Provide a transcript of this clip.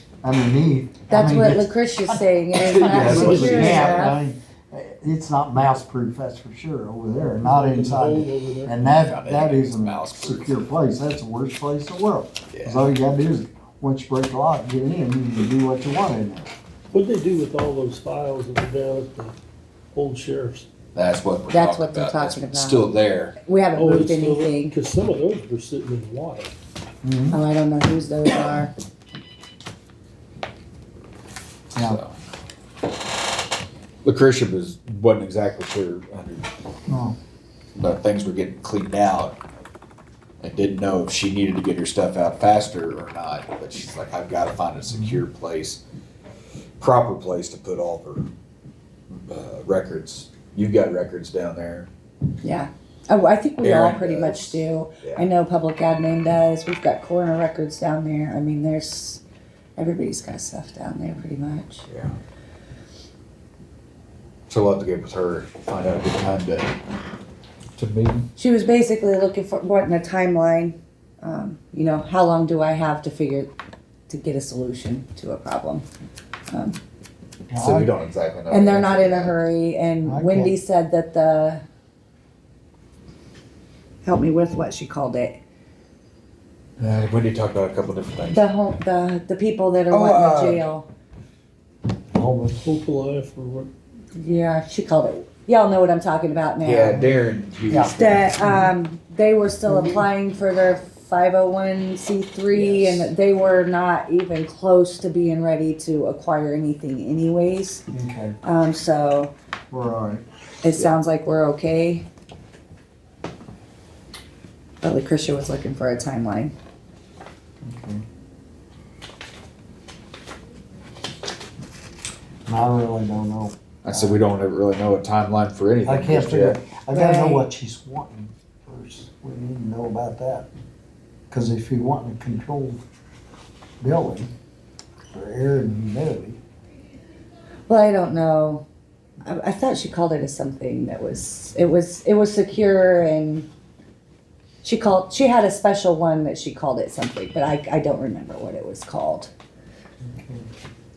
underneath. I That's mean, what it's- Lucretia's saying, it is Yeah, not that's what she secure said. Yeah, enough. I mean, It's not mouse proof, that's for sure, over there, not inside. Over there. And God, that, that that is is a mouse mouse-proof. secure place, that's the worst place in the world. Yeah. Cause all you gotta do is, once you break the lock, get in, you can do what you want in there. What'd they do with all those files that were down at the old sheriff's? That's what we're That's talking what they're about. That's talking about. Still there. We haven't Oh, moved it's still- anything. Cause some of those were sitting in the water. Oh, I don't know whose those are. Yeah, so. Lucretia was, wasn't exactly sure, under- no, but things were getting cleaned out. I didn't know if she needed to get her stuff out faster or not, but she's like, I've gotta find a secure place, proper place to put all of her, uh, records. You've got records down there. Yeah. Oh, I think we all Aaron pretty does. much do. I Yeah. know public admin does. We've got coroner records down there. I mean, there's, everybody's got stuff down there pretty much. Yeah. So we'll have to get with her, find out a good time to, to meet. She was basically looking for, wanting a timeline. Um, you know, how long do I have to figure, to get a solution to a problem? Um, Yeah, So we I- don't exactly know. And they're not in a hurry, and Okay. Wendy said that the, help me with what she called it. Uh, Wendy talked about a couple of different things. The home, the, the people that are Oh, uh, wanting to jail. Hope alive for what? Yeah, she called it. Y'all know what I'm talking about now. Yeah, Darren. Hughes. Yeah. That um, they were still applying for their 501c3 Yes. and that they were not even close to being ready to acquire anything, anyways. Okay, Um, so we're all right. it sounds like we're okay. But Lucretia was looking for a timeline. And I really don't know. I said, we don't ever really know a timeline for anything. I can't just yet. figure, I gotta know Right. what she's wanting first. We need to know about that. Cause if you want a controlled building for air and humidity, Well, I don't know. I, I thought she called it as something that was it was it was secure and she called she had a special one that she called it something, but I I don't remember what it was called.